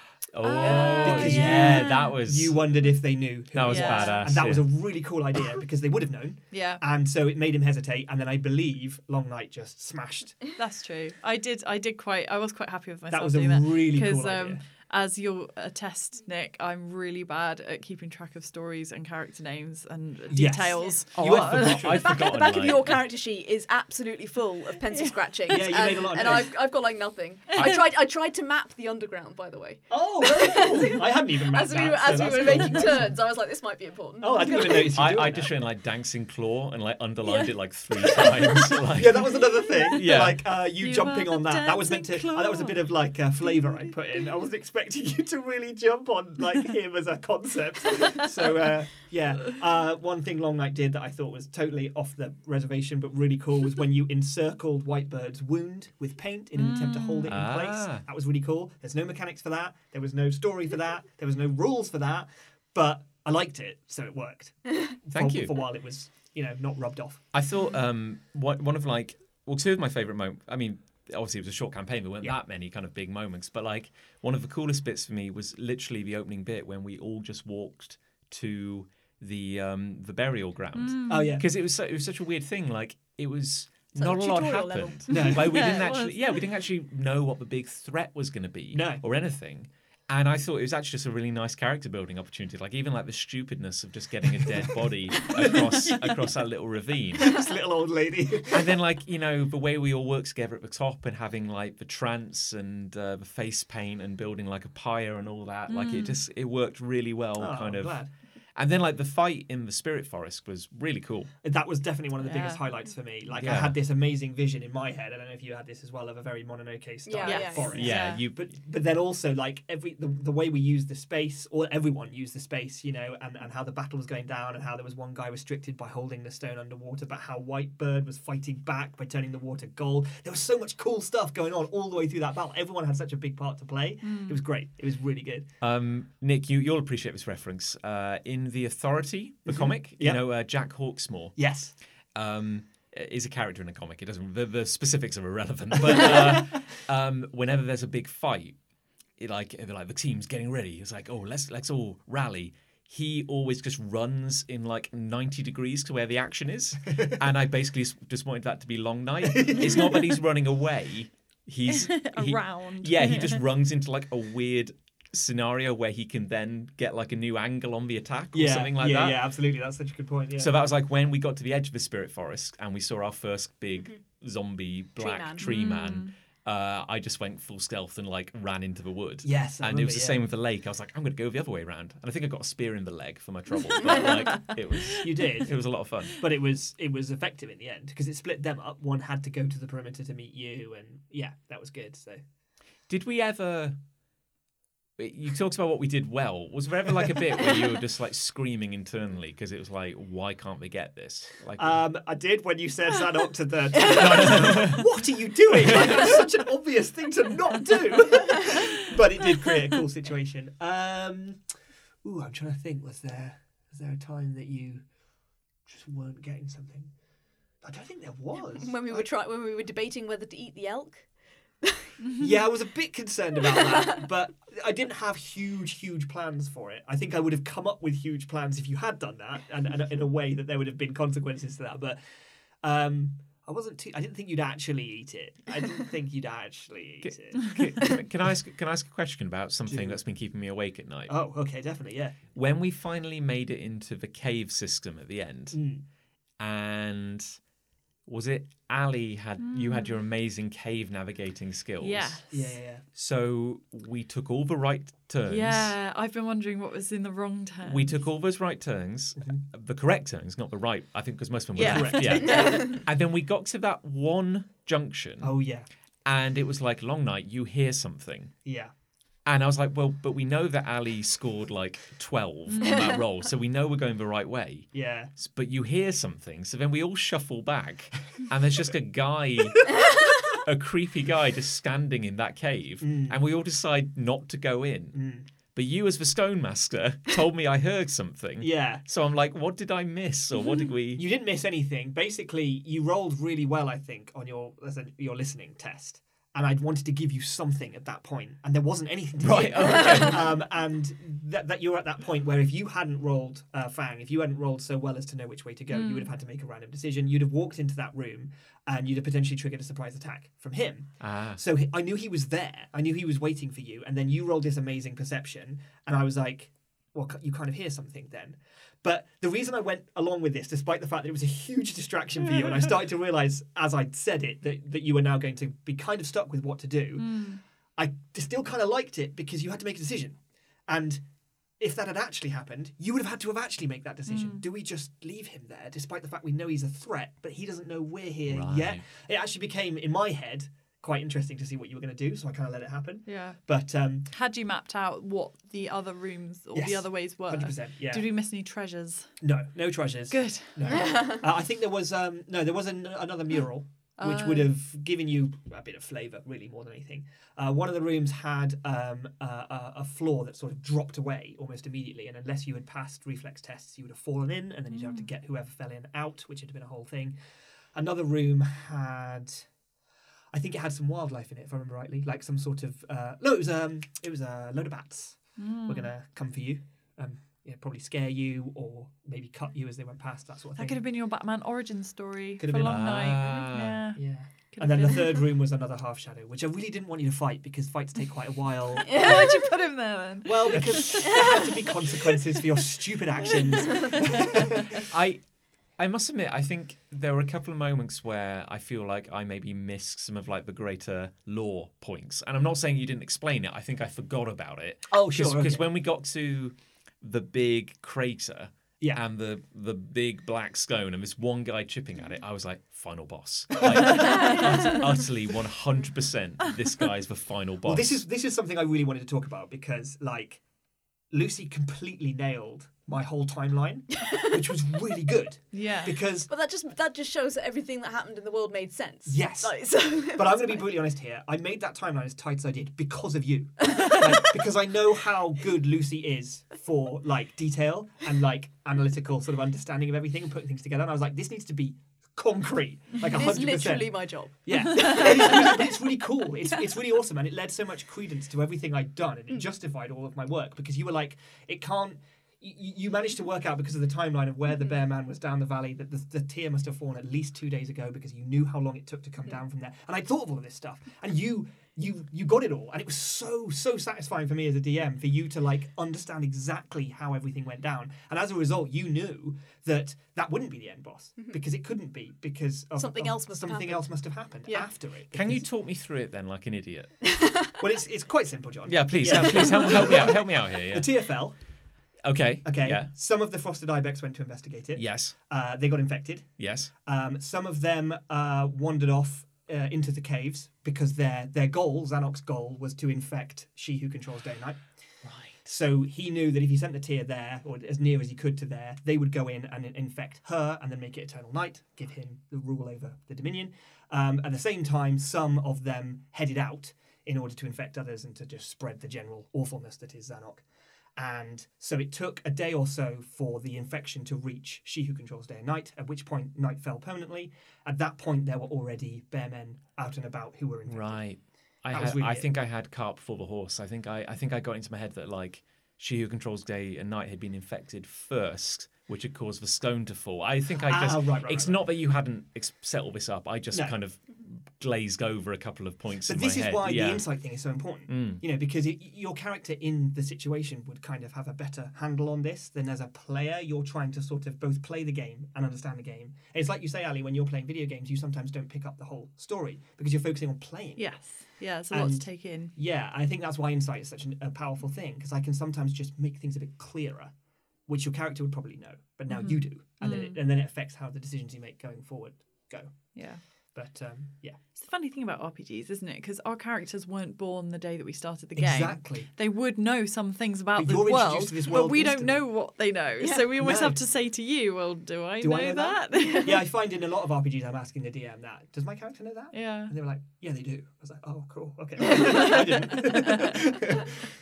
Oh, yeah. Because you- that was. you wondered if they knew. Who That it was Yeah. badass. And that was yeah. a really cool idea because they would have known, Yeah, and so it made him hesitate. And then I believe Long Night just smashed. that's true. I did. I did quite. I was quite happy with myself That was a doing that. really because cool idea. um, as you'll attest, Nick, I'm really bad at keeping track of stories and character names and Yes. details. Oh, you I had forgot- forgotten. I'd The back, the forgotten, back of like- your character sheet is absolutely full of pencil scratching. Yeah, you and, made a lot of and notes. I've, I've got like nothing. I tried I tried to map the underground, by the way. Oh, very cool. I hadn't even mapped As we that, were, so as we that's were cool. making turns, I was like, this might be important. Oh, I didn't even notice you I, doing I that. just went like dancing claw and like underlined Yeah. it like three times. Like, Yeah, that was another thing. Yeah. like uh, you, You jumping are on the that. That was meant to. dancing uh, that was a bit of like uh, flavour I put in. I wasn't expecting you to really jump on like him as a concept. So uh, yeah, uh, one thing Long Night did that I thought was totally off the reservation but really cool was when you encircled Whitebird's wound with paint in an attempt to hold it in place. Ah. That was really cool. There's no mechanics for that. There was no story for that. There was no rules for that. But I liked it, so it worked. Thank for, you. For a while, it was you know not rubbed off. I Mm. thought um, what, one of like well, two of my favorite moments. I mean, obviously it was a short campaign. There weren't Yeah. that many kind of big moments, but like one of the coolest bits for me was literally the opening bit when we all just walked to the um, the burial ground Oh yeah. because it was so, it was such a weird thing. Like it Mm. was. It's like Not a a lot tutorial happened. level. No. Like, we Yeah, didn't it actually. was. Yeah, we didn't actually know what the big threat was going to be. No. or anything. And I thought it was actually just a really nice character building opportunity. Like even like the stupidness of just getting a dead body across across that little ravine this little old lady. and then like you know the way we all work together at the top and having like the trance and uh, the face paint and building like a pyre and all that like it just it worked really well Oh, kind I'm of glad. and then like the fight in the spirit forest was really cool That was definitely one of the Yeah. biggest highlights for me. Like I Yeah. had this amazing vision in my head. I don't know if you had this as well of a very Mononoke style Yeah, yeah, yeah. forest. yeah, Yeah. you But but then also like every the, the way we used the space or everyone used the space, you know, and, and how the battle was going down and how there was one guy restricted by holding the stone underwater, but how Whitebird was fighting back by turning the water gold. There was so much cool stuff going on all the way through that battle. Everyone had such a big part to play. Hmm. It was great. It was really good. um nick you you'll appreciate this reference uh in the authority the comic Mm-hmm. Yeah. you know uh, jack hawksmore Yes. um, is a character in a comic. It doesn't. The, the specifics are irrelevant. But uh, um, whenever there's a big fight, it like they're like the team's getting ready. It's like oh let's let's all rally. He always just runs in like 90 degrees to where the action is, and I basically s- just wanted that to be long night. It's not that he's running away. He's he- Around. yeah, he just runs into like a weird scenario where he can then get like a new angle on the attack or yeah. something like yeah, that. Yeah, absolutely. That's such a good point. Yeah. So that was like when we got to the edge of the spirit forest and we saw our first big zombie black Mm-hmm. tree man. man. Mm. Uh, I just went full stealth and like ran into the wood. Yes, I and it remember, was the yeah. same with the lake. I was like, I'm going to go the other way around, and I think I got a spear in the leg for my trouble. But like, it was you did. it was a lot of fun. but it was it was effective in the end because it split them up. One had to go to the perimeter to meet you, and yeah, that was good. So Did we ever? You talked about what we did well. Was there ever like a bit where you were just like screaming internally because it was like, why can't we get this? Like, um, I did when you said that up to the. to the- what are you doing? Like, that's such an obvious thing to not do. but it did create a cool situation. Um, ooh, I'm trying to think. Was there was there a time that you just weren't getting something? I don't think there was. When we were try- when we were debating whether to eat the elk, yeah, I was a bit concerned about that, but I didn't have huge, huge plans for it. I think I would have come up with huge plans if you had done that, and, and in a way that there would have been consequences to that. But um, I wasn't too. I didn't think you'd actually eat it. I didn't think you'd actually eat it. can, can I ask? Can I ask a question about something that's been keeping me awake at night? Oh, okay, definitely, yeah. when we finally made it into the cave system at the end, Mm. and was it Ali had you had your Hmm. amazing cave navigating skills? Yes. Yeah, yeah, yeah. So we took all the right turns. Yeah, I've been wondering what was in the wrong turn. We took all those right turns, uh, the correct turns, not the right. I think because most of them were Yeah. correct. Yeah. and then we got to that one junction, Oh, yeah, and it was like long night. You hear something. yeah. And I was like, well, but we know that Ali scored like 12 on that roll, so we know we're going the right way. Yeah. S- But you hear something, so then we all shuffle back, and there's just a guy, a creepy guy, just standing in that cave, and we all decide not to go in. But you, as the stone master, told me I heard something. Yeah. So I'm like, what did I miss, or what did we? You didn't miss anything. Basically, you rolled really well, I think, on your as in your listening test. And I wanted to give you something at that point, and there wasn't anything to Right, oh, give. okay. um, and that, that you're at that point where if you hadn't rolled uh, Fang, if you hadn't rolled so well as to know which way to go, you would have had to make a random decision. You'd have walked into that room, and you'd have potentially triggered a surprise attack from him. Ah, So he, I knew he was there. I knew he was waiting for you. And then you rolled this amazing perception, and I was like, "Well, c- you kind of hear something then." But the reason I went along with this, despite the fact that it was a huge distraction for you, and I started to realize as I said it that, that you were now going to be kind of stuck with what to do, I still kind of liked it because you had to make a decision. And if that had actually happened, you would have had to have actually make that decision. Mm. Do we just leave him there, despite the fact we know he's a threat, but he doesn't know we're here yet? Right. It actually became, in my head, quite interesting to see what you were going to do, so I kind of let it happen. Yeah. But um, Had you mapped out what the other rooms or Yes. the other ways were? 100%, yeah. Did we miss any treasures? no, no treasures. Good. No. uh, I think there was um, no, there was an, another mural which would have given you a bit of flavour, really, more than anything. Uh, one of the rooms had um, a, a a floor that sort of dropped away almost immediately, and unless you had passed reflex tests, you would have fallen in, and then you'd have to get whoever fell in out, which had been a whole thing. Another room had. I think it had some wildlife in it, if I remember rightly, like some sort of uh, no, it was um, it was a load of bats. Hmm. Mm. We're gonna come for you, um, yeah, probably scare you or maybe cut you as they went past, that sort of That thing. could have been your Batman origin story Could have for been. Long Ah. Night. Yeah. yeah. Could And then have the been. third room was another half shadow, which I really didn't want you to fight because fights take quite a while. Why'd you put him there then? well, because there had to be consequences for your stupid actions. I, I must admit, I think there were a couple of moments where I feel like I maybe missed some of like the greater lore points, and I'm not saying you didn't explain it. I think I forgot about it. Oh, Because sure. okay. when we got to the big crater yeah. and the the big black stone and this one guy chipping at it, I was like, final boss. Like, ut- utterly 100% this guy's the final boss. Well, this is this is something I really wanted to talk about because like Lucy completely nailed my whole timeline, which was really good Yeah. because But that just that just shows that everything that happened in the world made sense. Yes. Like, so But I'm going to be brutally honest here. I made that timeline as tight as I did because of you, Like, because I know how good Lucy is for like detail and like analytical sort of understanding of everything and putting things together. And I was like, this needs to be concrete, like it 100. is literally percent my job. Yeah, It is really- but it's really cool. It's it's really awesome, and it led so much credence to everything I'd done, Mm. and it justified all of my work because you were like, it can't. You, you managed to work out because of the timeline of Mm-hmm. where the bear man was down the valley that the, the tear must have fallen at least two days ago because you knew how long it took to Mm. come down from there. And I thought of all of this stuff, and you you you got it all, and it was so so satisfying for me as a DM for you to like understand exactly how everything went down, and as a result, you knew that that wouldn't be the end boss because it couldn't be because of Mm-hmm. Something of- else must have something happened. else must have happened Yeah. after it. Can you because- talk me through it then like an idiot? well, it's it's quite simple, John. Yeah, please, yeah, please help, help me out. Help me out here. The Yeah. TFL. Okay. Okay. Yeah. Some of the frosted ibex went to investigate it. Yes. Uh, they got infected. Yes. Um, some of them uh, wandered off uh, into the caves because their their goal, Xanok's goal, was to infect she who controls day and night. Right. So he knew that if he sent the tear there, or as near as he could to there, they would go in and in- infect her and then make it Eternal Night, give him the rule over the Dominion. Um, at the same time, some of them headed out in order to infect others and to just spread the general awfulness that is Zanok. And so it took a day or so for the infection to reach She Who Controls Day and Night, at which point night fell permanently. At that point, there were already bear men out and about who were infected. Right. I, That was had, really I it. think I had cart before the horse. I think I, I think I got into my head that like she who controls day and night had been infected first, which had caused the stone to fall. I think I Ah, just. right, right, right, it's right. not that you hadn't ex- set all this up. I just No. kind of glazed over a couple of points. But in this my is head. why yeah. the insight thing is so important. Mm. You know, because it, your character in the situation would kind of have a better handle on this than as a player. You're trying to sort of both play the game and understand the game. It's like you say, Ali, when you're playing video games, you sometimes don't pick up the whole story because you're focusing on playing. Yes. Yeah, it's a lot to And- take in. Yeah, I think that's why insight is such an, a powerful thing because I can sometimes just make things a bit clearer, which your character would probably know, but now you do, and then it, and then it affects how the decisions you make going forward go. Yeah. But um, yeah, It's the funny thing about RPGs, isn't it? Because our characters weren't born the day that we started the game. exactly. They would know some things about But the you're introduced world, to this but world we don't instantly. know what they know. Yeah, so we always no. have to say to you, "Well, do I, Do know, I know that? yeah, I find in a lot of RPGs, I'm asking the DM that. Does my character know that? yeah. And they were like, yeah, they do. I was like, oh, cool. Okay. I didn't.